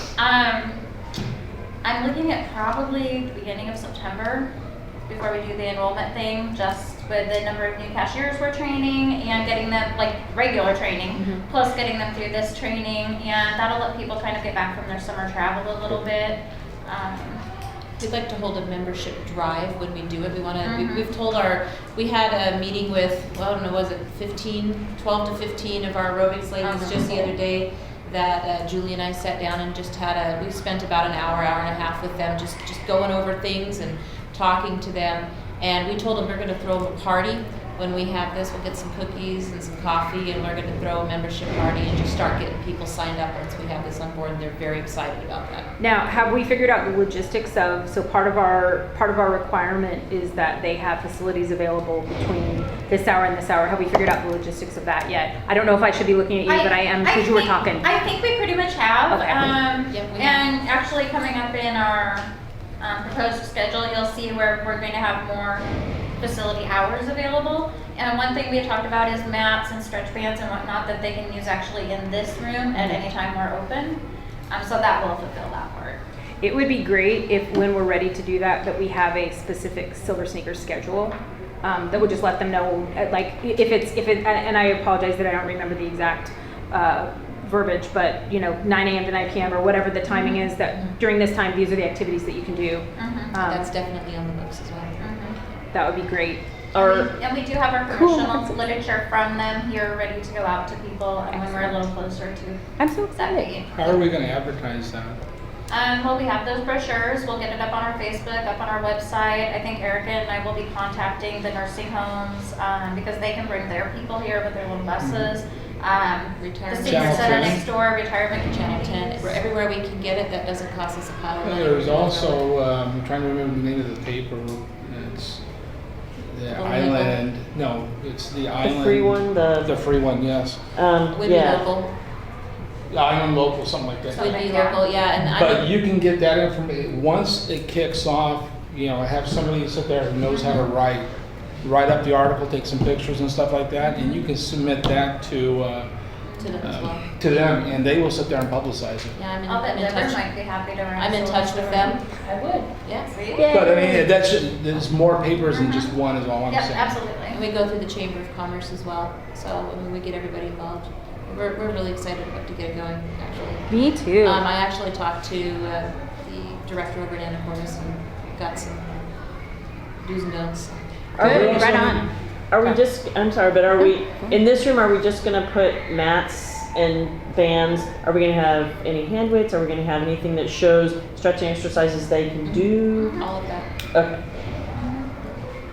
Um, I'm looking at probably the beginning of September before we do the enrollment thing, just with the number of new cashiers we're training and getting them, like, regular training, Mhm. plus getting them through this training, and that'll let people kind of get back from their summer travel a little bit. Um, We'd like to hold a membership drive when we do it. We want to, Mhm. we, we've told our, we had a meeting with, well, I don't know, was it 15, 12 to 15 of our aerobics ladies Uh-huh. just the other day that uh, Julie and I sat down and just had a, we spent about an hour, hour and a half with them, just, just going over things and talking to them. And we told them we're going to throw a party when we have this. We'll get some cookies and some coffee and we're going to throw a membership party and just start getting people signed up once we have this on board. They're very excited about that. Now, have we figured out the logistics of, so part of our, part of our requirement is that they have facilities available between this hour and this hour. Have we figured out the logistics of that yet? I don't know if I should be looking at you, but I am, because you were think- talking. I think we pretty much have. Okay. Um, Yep, we have. and actually, coming up in our um, proposed schedule, you'll see where we're going to have more facility hours available. And one thing we had talked about is mats and stretch bands and whatnot that they can use actually in this Mm-hmm. room at any time we're open. Um, so that will fulfill that part. It would be great if, when we're ready to do that, that we have a specific Silver Sneakers schedule. Um, that would just let them know, uh, like, i- if it's, if it, and- and I apologize that I don't remember the exact, uh, verbiage, but, you know, nine AM to nine PM or whatever the timing is, that during this time, these are the activities that you can do. Mm-hmm. Um, That's definitely on the books as well. that would be great. and, Or, we, and we do have our Cool. promotional literature from them here ready to go out to people and when we're a little closer to I'm so that excited. date. How are we gonna advertise that? Um, well, we have those brochures. We'll get it up on our Facebook, up on our website. I think Erica and I will be contacting the nursing homes um, because they can bring their people here with their little buses. Um, the Retirement. senior center Channel next door, retirement Channel 10, communities. where everywhere we can get it, that doesn't cost us a pile of Well, money. There was also, um, I'm trying to remember the name of the paper, it's the Local. Island, no, it's the Island. The free one, The the, free one, yes. um, Would be yeah. local, The Island Local, something like that. would be Yeah. local, yeah, and But I, you can get that information, once it kicks off, you know, have somebody sit there who knows how to write, write up the article, take some pictures and stuff like that, and you can submit that to, uh, to them as well. um, to them, and they will sit there and publicize it. Yeah, I'm in, I'll bet I'm in Deborah touch, might be happy to. run I'm in some touch with them. I would. stories. Yes, See? Yeah. But I mean, that's, just- there's more papers than just one is all I'm Yep, saying. and absolutely. we go through the Chamber of Commerce as well, so, I mean, we get everybody involved. We're, we're really excited about to get it going, actually. Me too. Um, I actually talked to, uh, the director over at Anacortes and got some do's and don'ts. Are we- Good. Right on. Oh, Are we just, I'm sorry, but are we, in this room, are we just gonna put mats and bands? Are we gonna have any hand weights? Are we gonna have anything that shows stretching exercises they can do? All of that. Okay,